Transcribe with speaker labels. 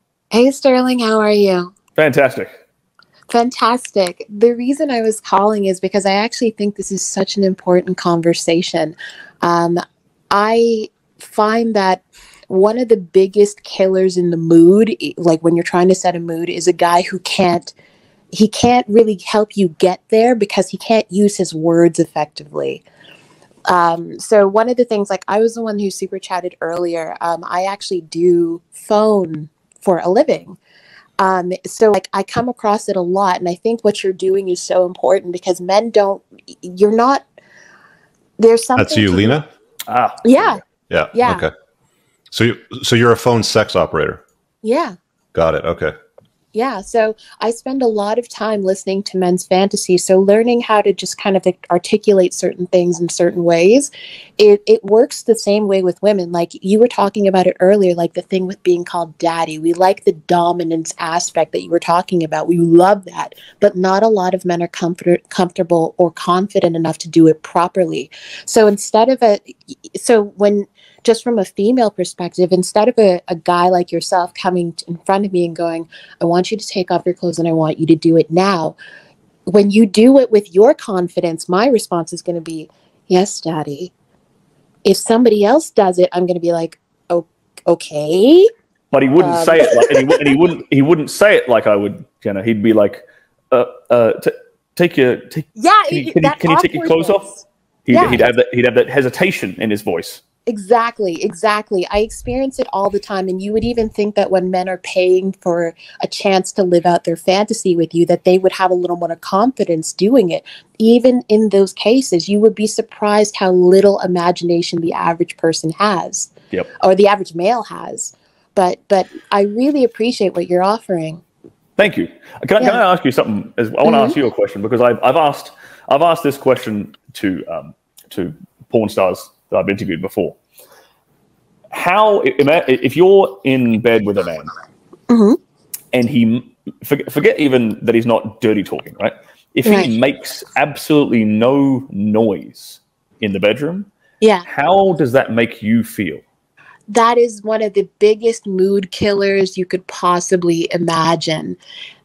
Speaker 1: Hey, Stirling, how are you?
Speaker 2: Fantastic.
Speaker 1: Fantastic. The reason I was calling is because I actually think this is such an important conversation. Um, I find that one of the biggest killers in the mood, like when you're trying to set a mood, is a guy who can't he can't really help you get there because he can't use his words effectively. Um, so one of the things, like I was the one who super chatted earlier. Um, I actually do phone for a living. Um, so like I come across it a lot, and I think what you're doing is so important because men don't. You're not. There's something.
Speaker 3: That's you, Lena.
Speaker 2: Ah.
Speaker 1: Yeah.
Speaker 3: Yeah.
Speaker 1: Yeah.
Speaker 3: Okay. So you so you're a phone sex operator.
Speaker 1: Yeah.
Speaker 3: Got it. Okay.
Speaker 1: Yeah, so I spend a lot of time listening to men's fantasies. So learning how to just kind of articulate certain things in certain ways, it it works the same way with women. Like you were talking about it earlier, like the thing with being called daddy. We like the dominance aspect that you were talking about. We love that, but not a lot of men are comfort, comfortable or confident enough to do it properly. So instead of a, so when just from a female perspective, instead of a, a guy like yourself coming in front of me and going, I want you to take off your clothes and I want you to do it now. When you do it with your confidence, my response is going to be, Yes, daddy. If somebody else does it, I'm going to be like, oh, okay.
Speaker 2: But he wouldn't
Speaker 1: Um,
Speaker 2: say it, like, and, he, and he wouldn't. He wouldn't say it like I would, Jenna. He'd be like, uh, uh, t- "Take your, take,
Speaker 1: Yeah,
Speaker 2: can you, can you, can you take your clothes off?" He'd,
Speaker 1: Yeah.
Speaker 2: he'd have that. He'd have that hesitation in his voice.
Speaker 1: Exactly, exactly. I experience it all the time. And you would even think that when men are paying for a chance to live out their fantasy with you, that they would have a little more confidence doing it. Even in those cases, you would be surprised how little imagination the average person has
Speaker 2: Yep.
Speaker 1: or the average male has. But but I really appreciate what you're offering.
Speaker 2: Thank you. Can, I can I ask you something? As, I want to
Speaker 1: Mhm.
Speaker 2: ask you a question because I've, I've asked I've asked this question to um, to porn stars that I've interviewed before. How if you're in bed with a man
Speaker 1: Mhm.
Speaker 2: and he forget, forget even that he's not dirty talking, right? If he
Speaker 1: Right.
Speaker 2: makes absolutely no noise in the bedroom,
Speaker 1: Yeah.
Speaker 2: how does that make you feel?
Speaker 1: that is one of the biggest mood killers you could possibly imagine.